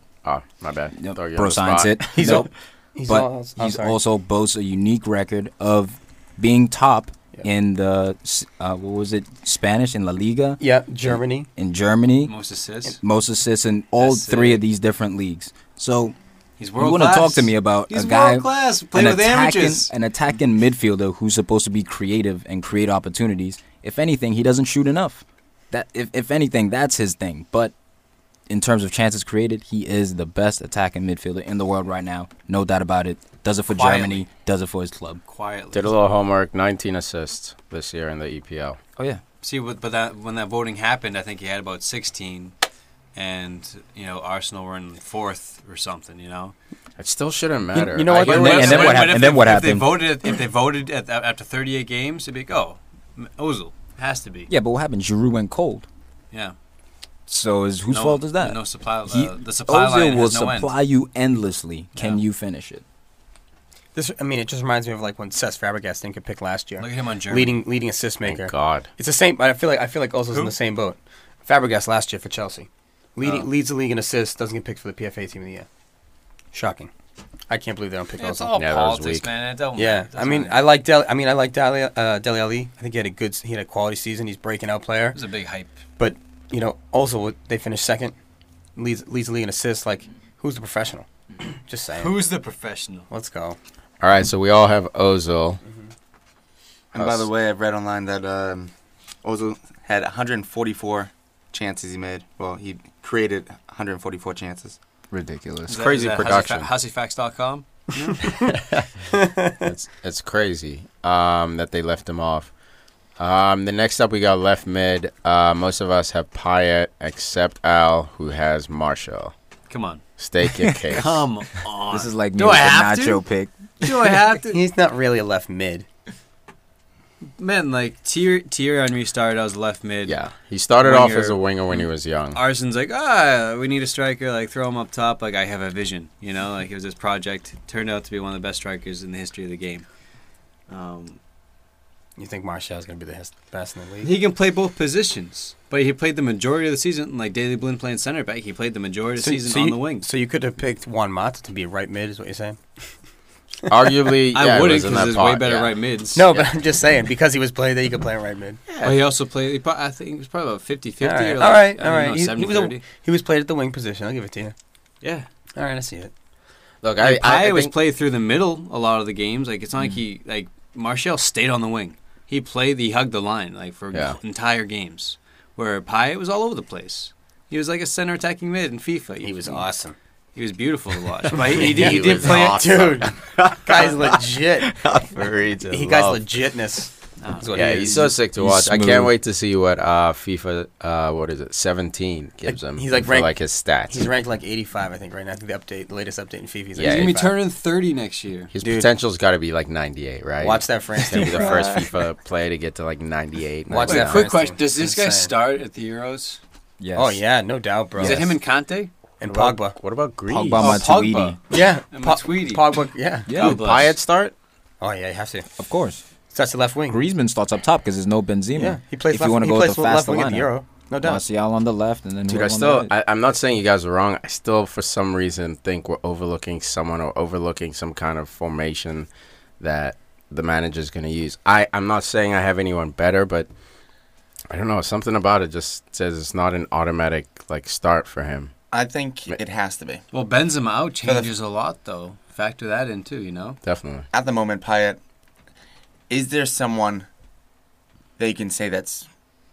oh, my bad. No, Thought you were on bro the spot. science it. He's No, all, he's but all, I'm he's sorry. also boasts a unique record of being top Yeah. in the s- uh, what was it Spanish in La Liga yeah Germany. in Germany, most assists. most assists in all That's three it. of these different leagues. So He's you want to talk to me about He's a guy, world class. an Play with attacking, amateurs. an attacking midfielder who's supposed to be creative and create opportunities. If anything, he doesn't shoot enough. That if if anything, that's his thing. But in terms of chances created, he is the best attacking midfielder in the world right now. No doubt about it. Does it for Quietly. Germany. Does it for his club. Quietly. Did a little homework. 19 assists this year in the E EPL. Oh yeah. See, but, but that when that voting happened, I think he had about 16, and you know Arsenal were in fourth or something. You know. It still shouldn't matter. you know I what, hear though? you're And then- and then what but hap- if and they- then what If they happened? voted, if they voted at, at- after 38 games, it'd be like, oh, M- Ozil has to be. Yeah, but what happened? Giroud went cold. Yeah. So is whose No- fault is that? No supply. He- uh, the supply Ozil line will has no supply you endlessly. Can Yeah. you finish it? This I mean, it just reminds me of like when Cesc Fabregas didn't get picked last year, end. Look at him on Germany. leading leading assist saying- maker. Thank God. It's the same. I feel like I feel like Ozil's Who? in the same boat. Fabregas last year for Chelsea, leading Oh. leads the league in assists, doesn't get picked for the PFA team of the year. Shocking. I can't believe they don't pick Yeah, it's Ozil. all Yeah, that was politics, weak. man. It don't Yeah, matter. I mean, Doesn't I matter. like Del. I mean, I like Dali, uh, Deli Ali. I think he had a good, he had a quality season. He's breaking out player. it was a big hype. But you know, also they finished second, leads leads the league in assists. Like, who's the professional? Just saying. Who's the professional? Let's go. All right, so we all have Ozil. And by the way, I've read online that um, Ozil had 144 chances he made. Well, he created 144 chances. Ridiculous. It's crazy production. Housyfacts.com. It's, it's crazy um, that they left him off. Um, the next up, we got left mid. Uh, most of us have Payet, except Al, who has Marshall. Come on. Stake your case. Come on. This is like me Do with I have the to? nacho pick. Do I have to? He's not really a left mid. Man, like Tier Tier Henry started as left mid. Yeah, he started When off you're- as a winger when he was young. Arsen's like, ah, we need a striker. Like, throw him up top. Like, I have a vision. You know, like it was this project. Turned out to be one of the best strikers in the history of the game. Um, You think Martial's gonna be the best- best in the league? he can play both positions, but he played the majority of the season. Like Daley Blind playing center back, he played the majority of the season on you, the wing. So you could have picked Juan Mata to be right mid, is what you're saying? Arguably, yeah, I it wouldn't was in because that there's way pot, better yeah. right mids. No, but I'm just saying because he was playing there, you could play him right mid. but he also played. He, pro- I think it was probably about 50-50 All right, or like, all right, I don't all right. know, He- he was a- 70-30. He was played at the wing position. I'll give it to you. Yeah, All right, I see it. Look, I, Like, I, Pye I was think- Mm-hmm. played through the middle a lot of the games. Like it's not like he like Marshall stayed on the wing. He played. He hugged the line like for Yeah. entire games. Where Pye was all over the place. He was like a center attacking mid in FIFA. He was awesome. He was beautiful to watch. But he, he did, he He did was play awesome. Dude, guy's legit. Outrageous. He guy's legitness. That's what yeah, he he's is. so sick to he's watch. I can't smooth. wait to see what uh, FIFA, uh, what is it, 17 gives him. he's like for ranked- like his stats. He's ranked like 85, I think, right now. I think the update, the latest update in FIFA. He's like Yeah, He's gonna be he 85. turning thirty next year. his dude. potential's got to be like 98, right? Watch that France He's gonna team. be the first FIFA player to get to like 98. Watch Wait, that 99. quick first question: team. Does this guy Insane. start at the Euros? Yes. Oh yeah, no doubt, bro. Is it him and Conte? What and Pogba? about- What about Greece? Pogba Oh, Matuidi. Pogba. Yeah, And Po- Matuidi. Pogba. Yeah. Yeah, God bless. Payet start? Oh yeah, you have to. of course. Starts the left wing. Griezmann starts up top because there's no Benzema. Yeah, he plays. If left, you want to he go plays with the faster left wing at lineup, the Euro. No doubt. Martial on the left, and then Dude, whoever I on the still, right. I, I'm not saying you guys are wrong. I still, for some reason, think we're overlooking someone or overlooking some kind of formation that the manager's going to use. I, I'm not saying I have anyone better, but I don't know. Something about it just says it's not an automatic like start for him. I think it has to be. Well, Benzema out For the- changes a lot though. Factor that in too. You know. Definitely. At the moment, Pyatt, is there someone that you can say that's